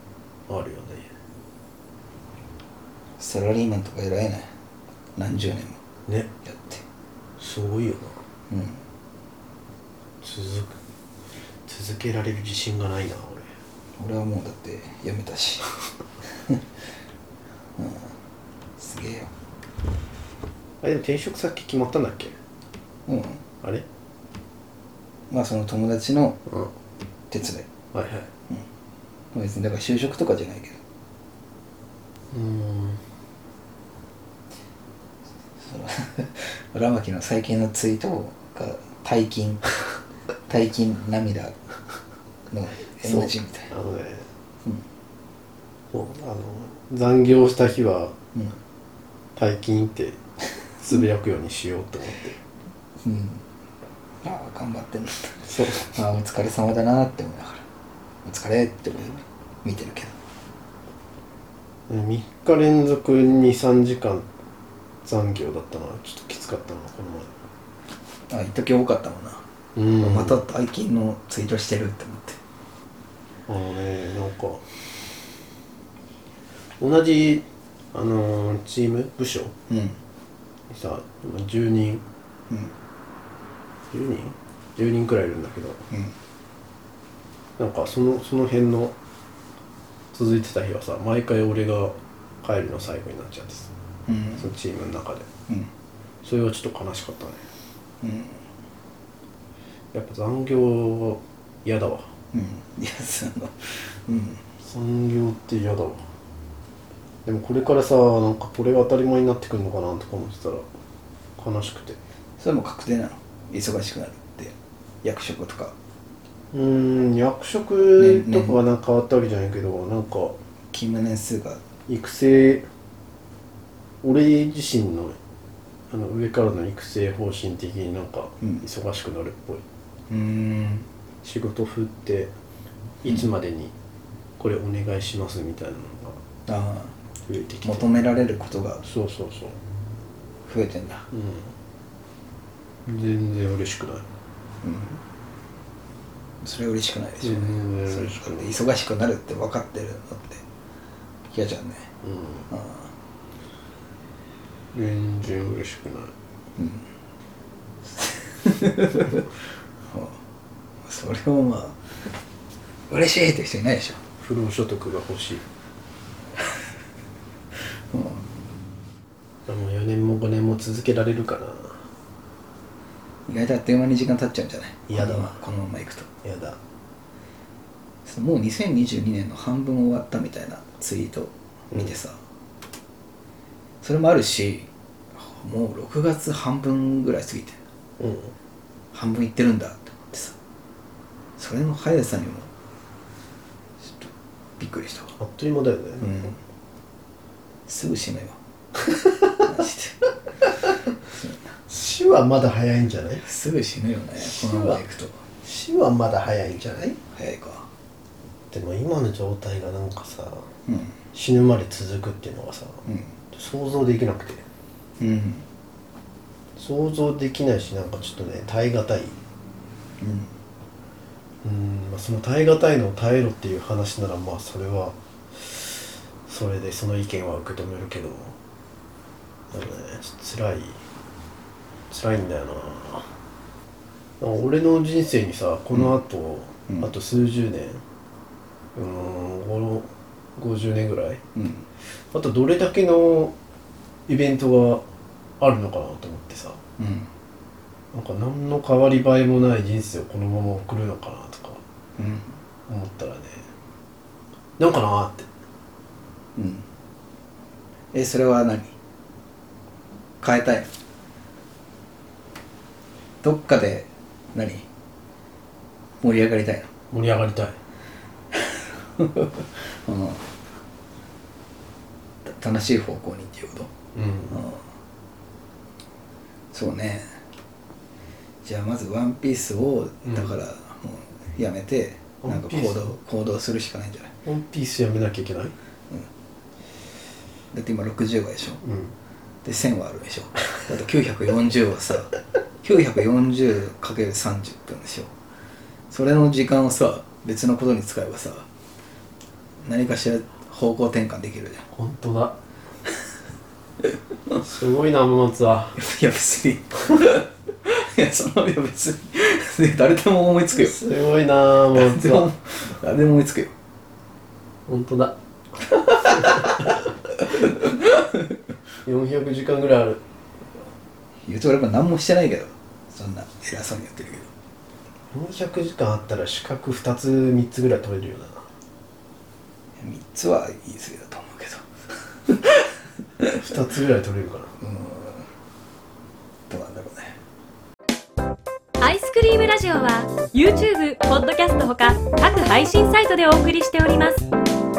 のがねあるよねサラリーマンとか偉いね何十年もねやってすごいよなうん続く続けられる自信がないな俺俺はもうだって辞めたし、 うん、すげえよあれでも転職先決まったんだっけうんあれまあその友達のうんは手伝いいはい別にだから就職とかじゃないけどうーんその 荒牧の最近の ツイートが大金大金涙のそう NG みたいなあのねうんそうあの残業した日はうん退勤ってつぶやくようにしよう と思ってうんああ頑張ってんだそうああお疲れ様だなって思いながらお疲れって思いながら見てるけど3日連続23時間残業だったのはちょっときつかったなこのああ一時多かったもんな、前また最近のツイートしてるって思ってあのねなんか同じあのーチーム部署にうんさ今10人うん10人 ?10 人くらいいるんだけどうんなんかそのその辺の続いてた日はさ毎回俺が帰りの最後になっちゃってさうんそのチームの中でうんそれはちょっと悲しかったねうんやっぱ残業嫌だわうんいやそのうん残業って嫌だわでもこれからさなんかこれが当たり前になってくるのかなとか思ってたら悲しくてそれも確定なの忙しくなるって役職とかうーん役職とかはなんか変わったわけじゃないけど、なんか勤務年数が育成俺自身のあの上からの育成方針的になんかうん忙しくなるっぽい、うん仕事振っていつまでにこれお願いしますみたいなのがああ増えてきて求められることがそうそうそう増えてんだうん全然嬉しくないうんそれは嬉しくないでしょうね全然それ嬉しくない忙しくなるって分かってるのって嫌じゃんねうああん全然嬉しくないうん はあそれをまあ嬉しいって人いないでしょ不労所得が欲しいもう4年も5年も続けられるかな意外とあっという間に時間経っちゃうんじゃない嫌だわこのままこのままいくとやだそのもう2022年の半分終わったみたいなツイート見てさ、それもあるしもう6月半分ぐらい過ぎてうん半分いってるんだって思ってさそれの速さにもちょっとびっくりしたわあっという間だよね、うんすぐ締 めようマジ死はまだ早いんじゃないですぐ締めようね死こはのままいくと死はまだ早いんじゃない早いかでも今の状態がなんかさうん死ぬまで続くっていうのがさ想像できなくてうんうん想像できないしなんかちょっとね耐え難いうんうん、まあ、その耐え難いのを耐えろっていう話ならまあそれはそれでその意見は受け止めるけどでもねちょっと辛い辛いんだよななんか俺の人生にさこの後、うんあと数十年うーんご50年ぐらいうんあとどれだけのイベントがあるのかなと思ってさうんなんか何の変わり映えもない人生をこのまま送るのかなとかうん思ったらねなんかなーってうんえそれは何変えたいのどっかで何盛り上がりたい盛り上がりたいの、うん、た楽しい方向にっていうこと、うんうん、そうねじゃあまず「ワンピースをうんだからもうやめて、なんか行ワンピ動ー行動するしかないんじゃないワンピースやめなきゃいけないだって今60話でしょうんで1000はあるでしょあと940はさ 940×30 分でしょそれの時間をさ別のことに使えばさ何かしら方向転換できるじゃん本当だすごいな松はいや別にいやそのいや別にね誰でも思いつくよすごいな誰で松もは誰でも思いつくよ本当 だ400時間ぐらいある言うと俺は何もしてないけどそんな偉そうにやってるけど400時間あったら資格2つ3つぐらい取れるよな3つは言い過ぎだと思うけど2つぐらい取れるかなどうなんだろうねアイスクリームララジオは YouTube、Podcast ほか各配信サイトでお送りしております